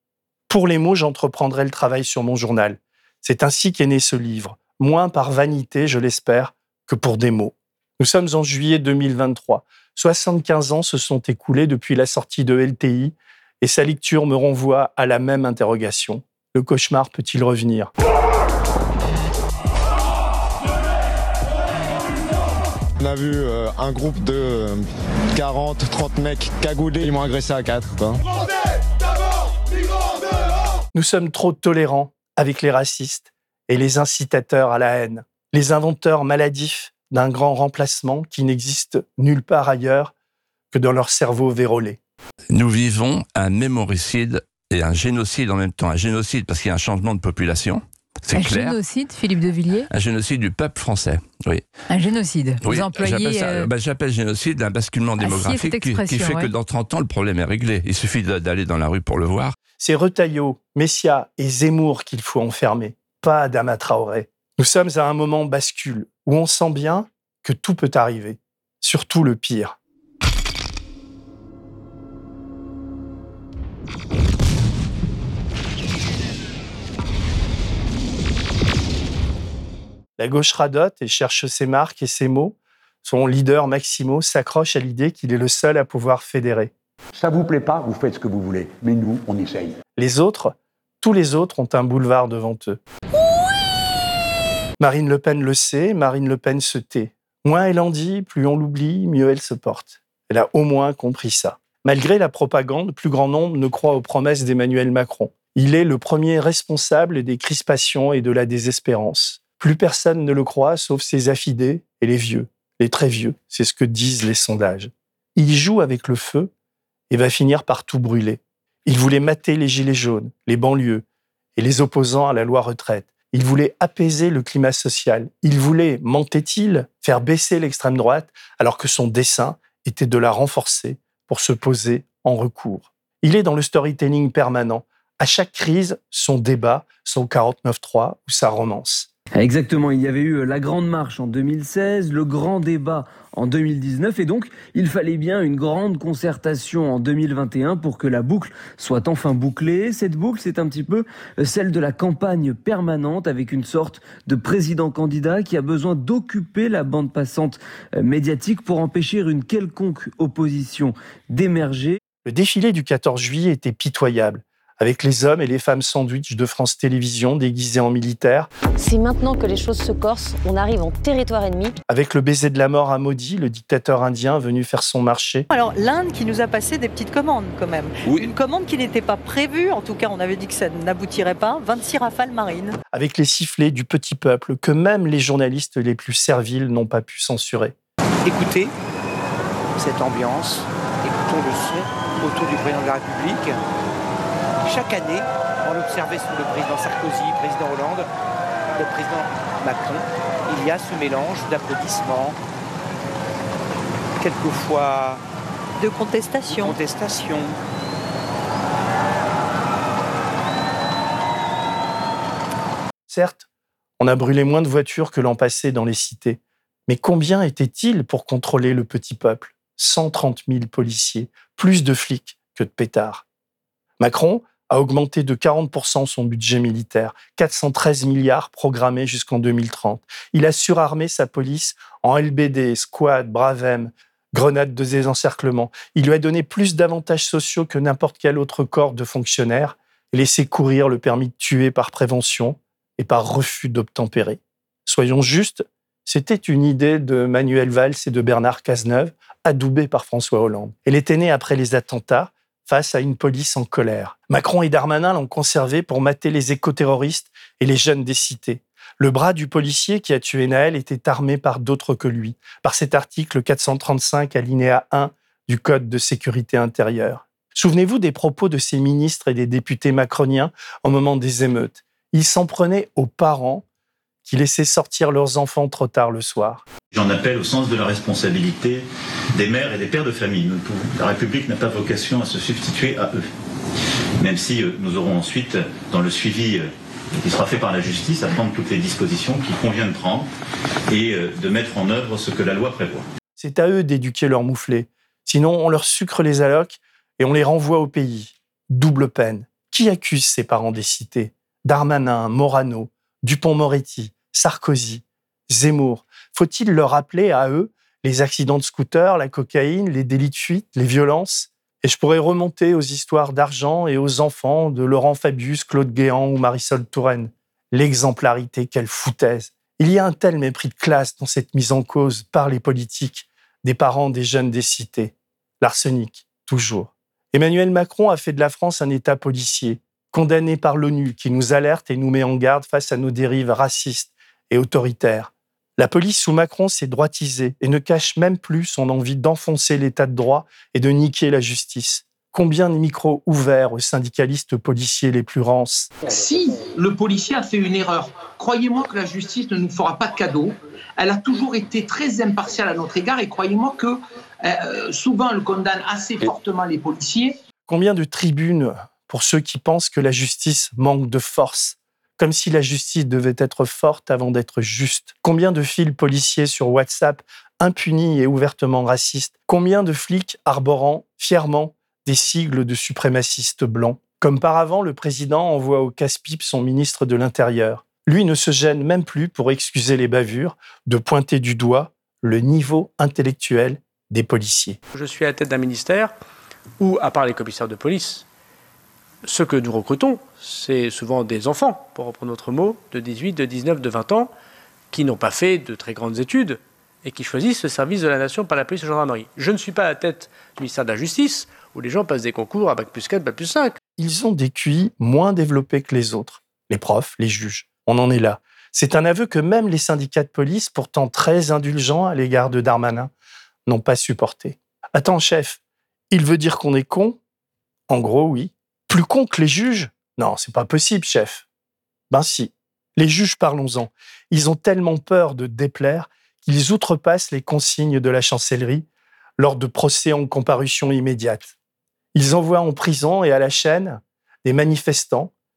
Pour les mots, j'entreprendrai le travail sur mon journal. C'est ainsi qu'est né ce livre, moins par vanité, je l'espère, que pour des mots. Nous sommes en juillet 2023. 75 ans se sont écoulés depuis la sortie de LTI et sa lecture me renvoie à la même interrogation. Le cauchemar peut-il revenir? On a vu euh, un groupe de euh, 40, 30 mecs cagoulés, ils m'ont agressé à 4. Quoi. Nous sommes trop tolérants avec les racistes et les incitateurs à la haine, les inventeurs maladifs d'un grand remplacement qui n'existe nulle part ailleurs que dans leur cerveau vérolé. Nous vivons un mémoricide et un génocide en même temps. Un génocide parce qu'il y a un changement de population. C'est Un clair. génocide, Philippe de Villiers? Un génocide du peuple français, oui. Un génocide. Vous Oui, employez. j'appelle euh, j'appelle génocide un basculement Ah, démographique qui- fait que dans 30 ans, le problème est réglé. Il suffit d'aller dans la rue pour le voir. C'est Retailleau, Messia et Zemmour qu'il faut enfermer, pas Adama Traoré. Nous sommes à un moment bascule où on sent bien que tout peut arriver, surtout le pire. La gauche radote et cherche ses marques et ses mots. Son leader Maximo s'accroche à l'idée qu'il est le seul à pouvoir fédérer. Ça vous plaît pas, vous faites ce que vous voulez. Mais nous, on essaye. Les autres, tous les autres ont un boulevard devant eux. Marine Le Pen le sait, Marine Le Pen se tait. Moins elle en dit, plus on l'oublie, mieux elle se porte. Elle a au moins compris ça. Malgré la propagande, plus grand nombre ne croit aux promesses d'Emmanuel Macron. Il est le premier responsable des crispations et de la désespérance. Plus personne ne le croit, sauf ses affidés et les vieux, les très vieux. C'est ce que disent les sondages. Il joue avec le feu et va finir par tout brûler. Il voulait mater les gilets jaunes, les banlieues et les opposants à la loi retraite. Il voulait apaiser le climat social. Il voulait, mentait-il, faire baisser l'extrême droite alors que son dessein était de la renforcer pour se poser en recours. Il est dans le storytelling permanent. À chaque crise, son débat, son 49-3 ou sa romance. Exactement, il y avait eu la Grande Marche en 2016, le Grand Débat en 2019, et donc il fallait bien une grande concertation en 2021 pour que la boucle soit enfin bouclée. Cette boucle, c'est un petit peu celle de la campagne permanente avec une sorte de président-candidat qui a besoin d'occuper la bande passante euh, médiatique pour empêcher une quelconque opposition d'émerger. Le défilé du 14 juillet était pitoyable, avec les hommes et les femmes sandwich de France Télévisions déguisés en militaires, C'est maintenant que les choses se corsent, on arrive en territoire ennemi. avec le baiser de la mort à Modi, le dictateur indien venu faire son marché, Alors l'Inde qui nous a passé des petites commandes quand même. Une commande qui n'était pas prévue, en tout cas on avait dit que ça n'aboutirait pas, 26 rafales marines. avec les sifflets du petit peuple que même les journalistes les plus serviles n'ont pas pu censurer. Écoutez cette ambiance, écoutons le son autour du président de la République. Chaque année, on observait sous le président Sarkozy, le président Hollande, le président Macron, il y a ce mélange d'applaudissements, quelquefois de contestation. De contestation. Certes, on a brûlé moins de voitures que l'an passé dans les cités, mais combien étaient-ils pour contrôler le petit peuple? 130 000 policiers, plus de flics que de pétards. Macron a augmenté de 40% son budget militaire, 413 milliards programmés jusqu'en 2030. Il a surarmé sa police en LBD, squad, Bravem, grenades de désencerclement. Il lui a donné plus d'avantages sociaux que n'importe quel autre corps de fonctionnaires laissé courir le permis de tuer par prévention et par refus d'obtempérer. Soyons justes, c'était une idée de Manuel Valls et de Bernard Cazeneuve, adoubée par François Hollande. Elle était née après les attentats, face à une police en colère. Macron et Darmanin l'ont conservée pour mater les écoterroristes et les jeunes des cités. Le bras du policier qui a tué Naël était armé par d'autres que lui, par cet article 435 alinéa 1 du Code de sécurité intérieure. Souvenez-vous des propos de ces ministres et des députés macroniens au moment des émeutes. Ils s'en prenaient aux parents qui laissaient sortir leurs enfants trop tard le soir. J'en appelle au sens de la responsabilité des mères et des pères de famille. La République n'a pas vocation à se substituer à eux. Même si euh, nous aurons ensuite, dans le suivi euh, qui sera fait par la justice, à prendre toutes les dispositions qu'il convient de prendre et euh, de mettre en œuvre ce que la loi prévoit. C'est à eux d'éduquer leurs mouflés. Sinon, on leur sucre les allocs et on les renvoie au pays. Double peine. Qui accuse ses parents des cités? Darmanin, Morano, Dupont-Moretti, Sarkozy, Zemmour. Faut-il leur rappeler à eux les accidents de scooter, la cocaïne, les délits de fuite, les violences? Et je pourrais remonter aux histoires d'argent et aux enfants de Laurent Fabius, Claude Guéant ou Marisol Touraine. L'exemplarité, quelle foutaise Il y a un tel mépris de classe dans cette mise en cause par les politiques des parents des jeunes des cités. L'arsenic, toujours. Emmanuel Macron a fait de la France un État policier, condamné par l'ONU, qui nous alerte et nous met en garde face à nos dérives racistes et autoritaires. La police sous Macron s'est droitisée et ne cache même plus son envie d'enfoncer l'état de droit et de niquer la justice. Combien de micros ouverts aux syndicalistes policiers les plus rances Si le policier a fait une erreur, croyez-moi que la justice ne nous fera pas de cadeau. Elle a toujours été très impartiale à notre égard et croyez-moi que euh, souvent elle condamne assez fortement les policiers. Combien de tribunes pour ceux qui pensent que la justice manque de force comme si la justice devait être forte avant d'être juste. Combien de fils policiers sur WhatsApp impunis et ouvertement racistes? Combien de flics arborant fièrement des sigles de suprémacistes blancs? Comme par avant, le président envoie au casse-pipe son ministre de l'Intérieur. Lui ne se gêne même plus pour excuser les bavures, de pointer du doigt le niveau intellectuel des policiers. Je suis à la tête d'un ministère où, à part les commissaires de police, ce que nous recrutons, c'est souvent des enfants, pour reprendre notre mot, de 18, de 19, de 20 ans, qui n'ont pas fait de très grandes études et qui choisissent le service de la nation par la police et la gendarmerie. Je ne suis pas à la tête du ministère de la Justice, où les gens passent des concours à Bac plus 4, Bac plus 5. Ils ont des QI moins développés que les autres, les profs, les juges. On en est là. C'est un aveu que même les syndicats de police, pourtant très indulgents à l'égard de Darmanin, n'ont pas supporté. Attends, chef, il veut dire qu'on est con? En gros, oui. Plus con que les juges? Non, c'est pas possible, chef. Ben si. Les juges, parlons-en. Ils ont tellement peur de déplaire qu'ils outrepassent les consignes de la chancellerie lors de procès en comparution immédiate. Ils envoient en prison et à la chaîne des manifestants